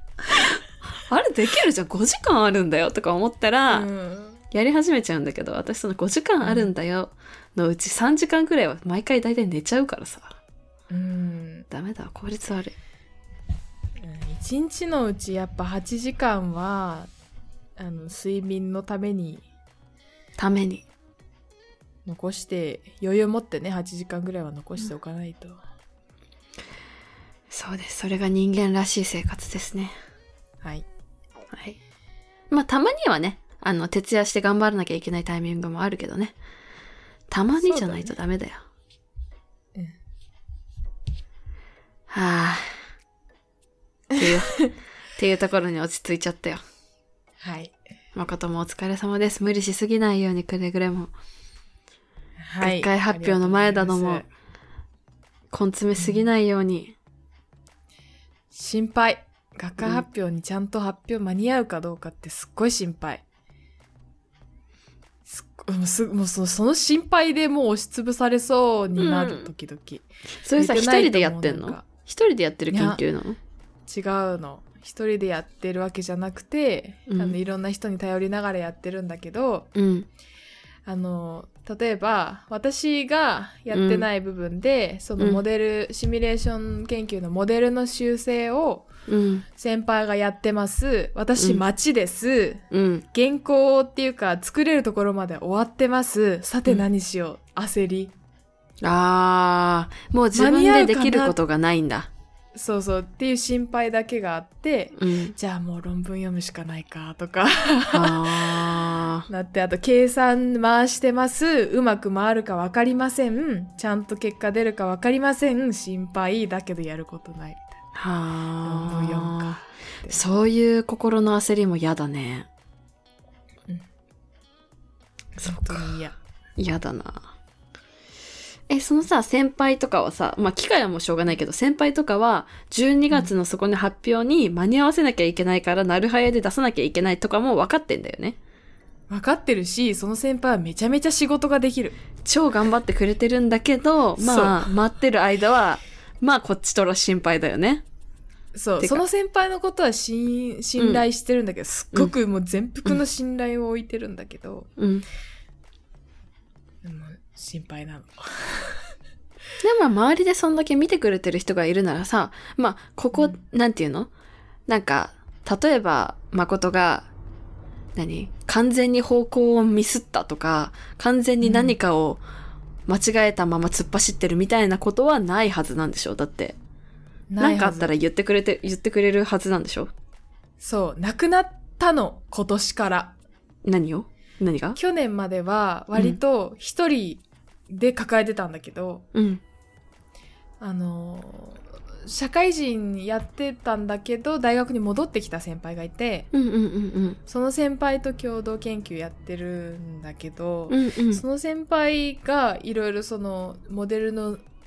あれできるじゃん、5時間あるんだよとか思ったら、うんやり始めちゃうんだけど、私その5時間あるんだよのうち3時間くらいは毎回大体寝ちゃうからさ。うん。ダメだわ、効率悪い。うん一日のうちやっぱ8時間はあの睡眠のためにために。残して余裕持ってね8時間ぐらいは残しておかないと、そうです。それが人間らしい生活ですね。はいはい。まあ、たまにはね、あの、徹夜して頑張らなきゃいけないタイミングもあるけどね。たまにじゃないとダメだよ。うんはあ。っていう、っていうところに落ち着いちゃったよ。はい誠もお疲れ様です。無理しすぎないようにくれぐれも。はい学会発表の前だのもありがとうございます根詰めすぎないように。心配学科発表にちゃんと発表間に合うかどうかってすっごい心配すっごもうすもうそその心配でもう押しつぶされそうになうんる時々、それさ寝一てない人でやってんともうのなか一人でやってる研究なの違うの一人でやってるわけじゃなくて、うんあのいろんな人に頼りながらやってるんだけどうんあの例えば私がやってない部分で、そのモデル、シミュレーション研究のモデルの修正をうん先輩がやってます私うん町です、うん原稿っていうか作れるところまで終わってますさてうん何しよう、焦りあーもう自分でできることがないんだそうそうっていう心配だけがあってうんじゃあもう論文読むしかないかとかあなってあと計算回してますうまく回るか分かりませんちゃんと結果出るか分かりません心配だけどやることないみたいーは論文読むあかそういう心の焦りも嫌だねな本当に嫌嫌だなえそのさ先輩とかはさまあ機会はもうしょうがないけど先輩とかは12月のそこの発表に間に合わせなきゃいけないからなるはやで出さなきゃいけないとかも分かってんだよね分かってるしその先輩はめちゃめちゃ仕事ができる超頑張ってくれてるんだけどまあ待ってる間はまあこっちとら心配だよねそてうかその先輩のことは信信頼してるんだけど、すっごくもう全幅の信頼を置いてるんだけど、うんででも心配なのも周りでそんだけ見てくれてる人がいるならさまあここ、うんなんていうのなんか例えば誠が何完全に方向をミスったとか完全に何かを間違えたまま突っ走ってるみたいなことはないはずなんでしょだってな何いかあはっずたら言ってくれて言ってくれるはずなんでしょそうなくなったの今年から何を何が去年までは割と一人で抱えてたんだけど、うんあのー社会人やってたんだけど大学に戻ってきた先輩がいてうんうんうんその先輩と共同研究やってるんだけど、うんうんうんその先輩がいろいろそのモデルの